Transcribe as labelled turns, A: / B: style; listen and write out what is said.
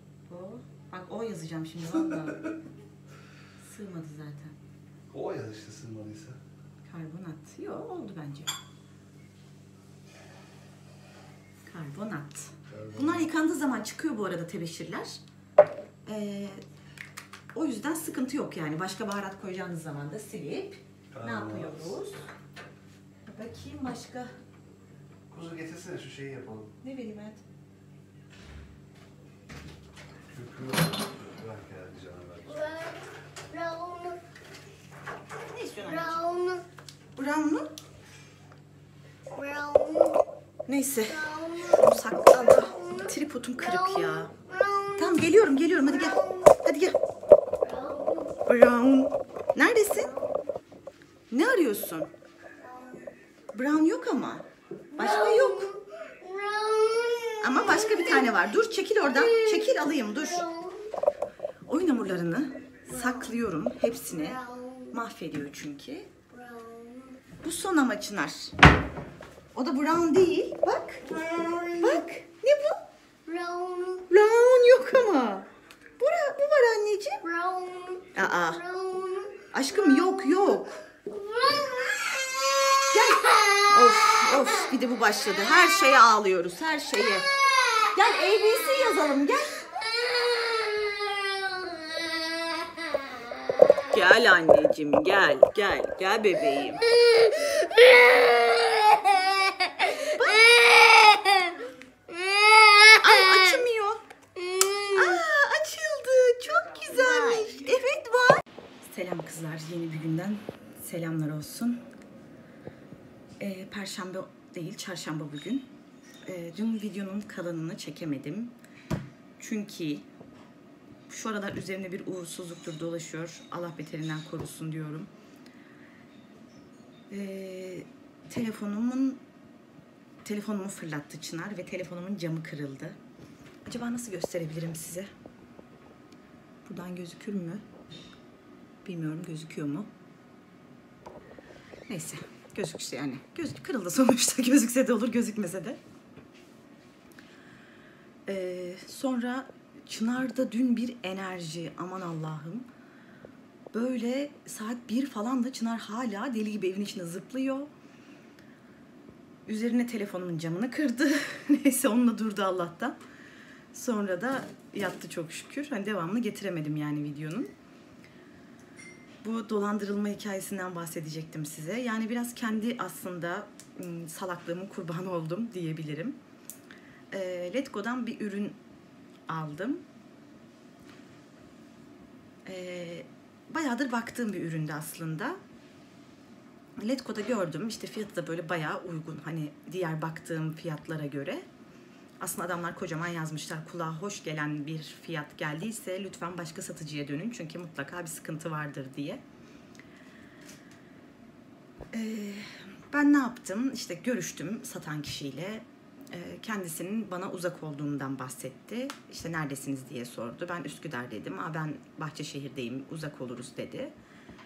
A: O. Bak o yazacağım şimdi valla. Sığmadı zaten.
B: O ya işte sığmadıysa.
A: Karbonat. Yo oldu bence. Karbonat. Bunlar yıkandığı zaman çıkıyor bu arada tebeşirler. Ee, o yüzden sıkıntı yok yani. Başka baharat koyacağınız zaman da silip ne
B: Karbonat.
A: yapıyoruz? Bakayım başka
B: Kuzu getirsene şu şeyi yapalım.
A: ne vereyim hayatım?
B: Köpüğü Bırak ya bir canavar.
C: Brown.
A: Ne istiyorsun anneciğim?
C: Brown.
A: Brown'u?
C: Brown.
A: Neyse.
C: Brown.
A: Bunu sakla. Allah. Tripodum kırık ya. Tamam geliyorum geliyorum hadi gel. Hadi gel.
C: Brown.
A: Neredesin? Ne arıyorsun? Brown yok ama. Başka yok. Ama başka bir tane var. Dur çekil oradan. Çekil alayım dur. Oyun hamurlarını saklıyorum. Hepsini. Mahvediyor çünkü. Bu son ama Çınar. O da brown değil. Bak. Bak. Ne bu?
C: Brown.
A: Brown yok ama. Bu, bu var anneciğim.
C: Brown.
A: Aa.
C: Brown.
A: Aşkım yok yok. Gel. Of of bir de bu başladı. Her şeye ağlıyoruz. Her şeye. Gel ABC yazalım gel. Gel anneciğim gel gel gel bebeğim. Ay açmıyor. Aa açıldı. Çok güzelmiş. Evet var. Selam kızlar. Yeni bir günden selamlar olsun. Ee, Perşembe değil, çarşamba bugün. Ee, dün videonun kalanını çekemedim. Çünkü şu aralar üzerine bir uğursuzluktur dolaşıyor. Allah beterinden korusun diyorum. Ee, telefonumun telefonumu fırlattı Çınar ve telefonumun camı kırıldı. Acaba nasıl gösterebilirim size? Buradan gözükür mü? Bilmiyorum gözüküyor mu? Neyse gözükse yani. Göz kırıldı sonuçta gözükse de olur gözükmese de. Ee, sonra Çınar'da dün bir enerji aman Allah'ım. Böyle saat bir falan da Çınar hala deli gibi evin içinde zıplıyor. Üzerine telefonumun camını kırdı. Neyse onunla durdu Allah'tan. Sonra da yattı çok şükür. Hani devamını getiremedim yani videonun. Bu dolandırılma hikayesinden bahsedecektim size. Yani biraz kendi aslında ım, salaklığımın kurbanı oldum diyebilirim. Ee, Letgo'dan bir ürün aldım. Ee, bayağıdır baktığım bir üründü aslında. Letgo'da gördüm. İşte fiyatı da böyle bayağı uygun. Hani diğer baktığım fiyatlara göre. Aslında adamlar kocaman yazmışlar. Kulağa hoş gelen bir fiyat geldiyse lütfen başka satıcıya dönün. Çünkü mutlaka bir sıkıntı vardır diye. Ee, ben ne yaptım? İşte görüştüm satan kişiyle. Ee, kendisinin bana uzak olduğundan bahsetti. İşte neredesiniz diye sordu. Ben Üsküdar dedim. Aa, ben Bahçeşehir'deyim. Uzak oluruz dedi.